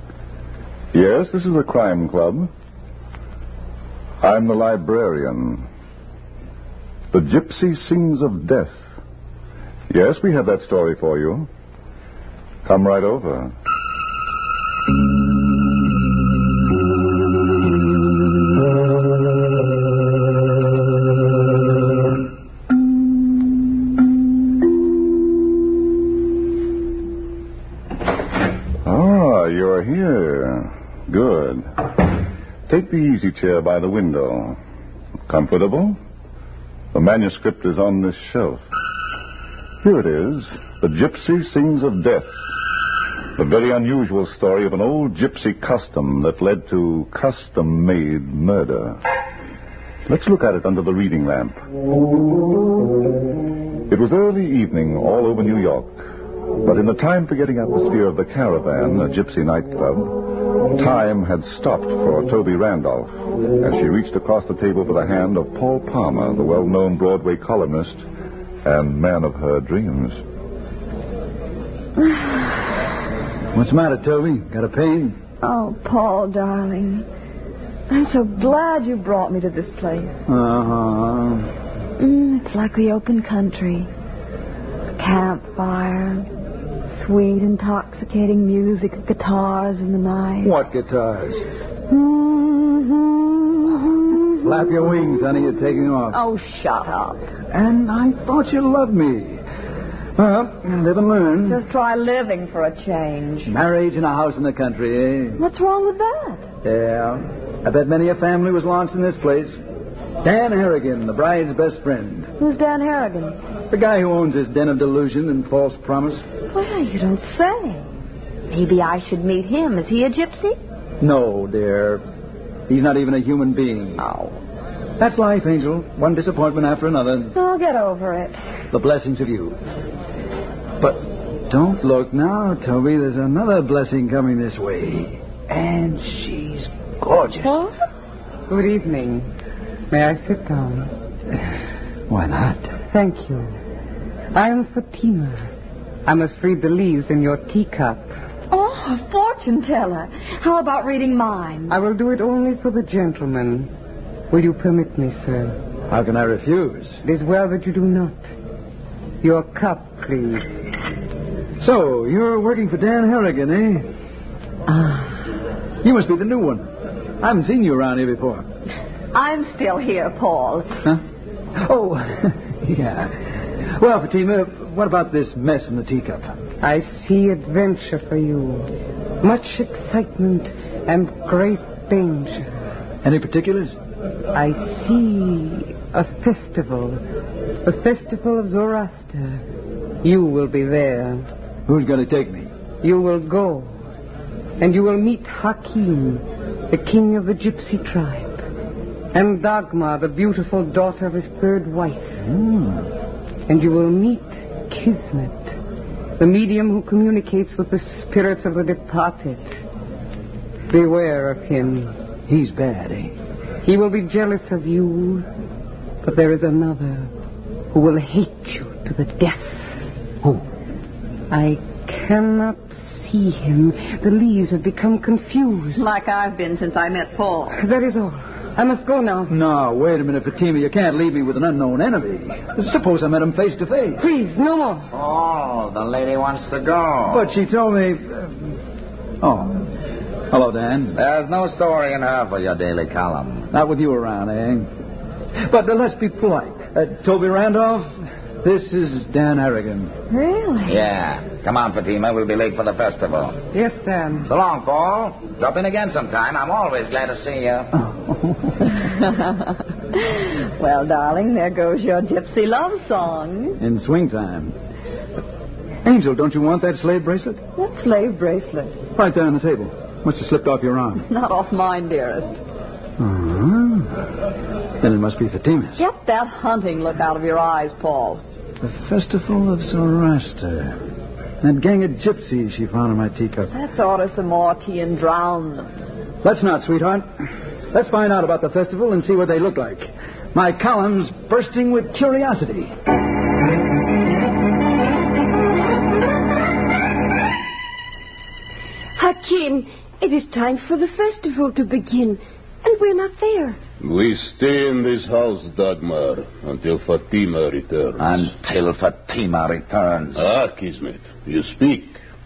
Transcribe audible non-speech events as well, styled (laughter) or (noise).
Yes, this is the Crime Club. I'm the librarian. The Gypsy Sings of Death. Yes, we have that story for you. Come right over. Ah, you're here. Good. Take the easy chair by the window. Comfortable? The manuscript is on this shelf. Here it is The Gypsy Sings of Death. The very unusual story of an old gypsy custom that led to custom made murder. Let's look at it under the reading lamp. It was early evening all over New York. But in the time forgetting atmosphere of the caravan, a gypsy nightclub, time had stopped for Toby Randolph as she reached across the table for the hand of Paul Palmer, the well known Broadway columnist and man of her dreams. What's the matter, Toby? Got a pain? Oh, Paul, darling. I'm so glad you brought me to this place. Uh-huh. Mm, it's like the open country. Campfire, sweet, intoxicating music of guitars in the night. What guitars? Mm-hmm. Flap your wings, honey. You're taking off. Oh, shut up. And I thought you loved me. Well, live and learn. Just try living for a change. Marriage and a house in the country, eh? What's wrong with that? Yeah. I bet many a family was launched in this place. Dan Harrigan, the bride's best friend. Who's Dan Harrigan? The guy who owns this den of delusion and false promise. Well, you don't say. Maybe I should meet him. Is he a gypsy? No, dear. He's not even a human being. Oh. That's life, Angel. One disappointment after another. I'll get over it. The blessings of you. But don't look now, Toby. There's another blessing coming this way. And she's gorgeous. What? Good evening. May I sit down? Why not? Thank you. I am Fatima. I must read the leaves in your teacup. Oh, a fortune teller. How about reading mine? I will do it only for the gentleman. Will you permit me, sir? How can I refuse? It is well that you do not. Your cup, please. So, you're working for Dan Harrigan, eh? Ah. You must be the new one. I haven't seen you around here before. I'm still here, Paul. Huh? Oh, (laughs) yeah. Well, Fatima, what about this mess in the teacup? I see adventure for you. Much excitement and great danger. Any particulars? I see a festival. The festival of Zoroaster. You will be there. Who's going to take me? You will go, and you will meet Hakim, the king of the gypsy tribe, and Dagmar, the beautiful daughter of his third wife. And you will meet Kismet, the medium who communicates with the spirits of the departed. Beware of him. He's bad, eh? He will be jealous of you, but there is another who will hate you to the death. Who? I cannot see him. The leaves have become confused. Like I've been since I met Paul. That is all. I must go now. No, wait a minute, Fatima. You can't leave me with an unknown enemy. Suppose I met him face to face. Please, no more. Oh, the lady wants to go. But she told me. Oh. Hello, Dan. There's no story in her for your daily column. Not with you around, eh? But uh, let's be polite. Uh, Toby Randolph, this is Dan Harrigan. Really? Yeah. Come on, Fatima. We'll be late for the festival. Yes, Dan. So long, Paul. Drop in again sometime. I'm always glad to see you. well, darling, there goes your gypsy love song. In swing time. Angel, don't you want that slave bracelet? What slave bracelet? Right there on the table. Must have slipped off your arm. Not off mine, dearest. Mm-hmm. Then it must be Fatima's. Get that hunting look out of your eyes, Paul. The Festival of Zoroaster. That gang of gypsies she found in my teacup. Let's order some more tea and drown them. Let's not, sweetheart. Let's find out about the festival and see what they look like. My column's bursting with curiosity. Jim, it is time for the festival to begin, and we're not there. We stay in this house, Dagmar, until Fatima returns. Until Fatima returns. Ah, Kismet, you speak.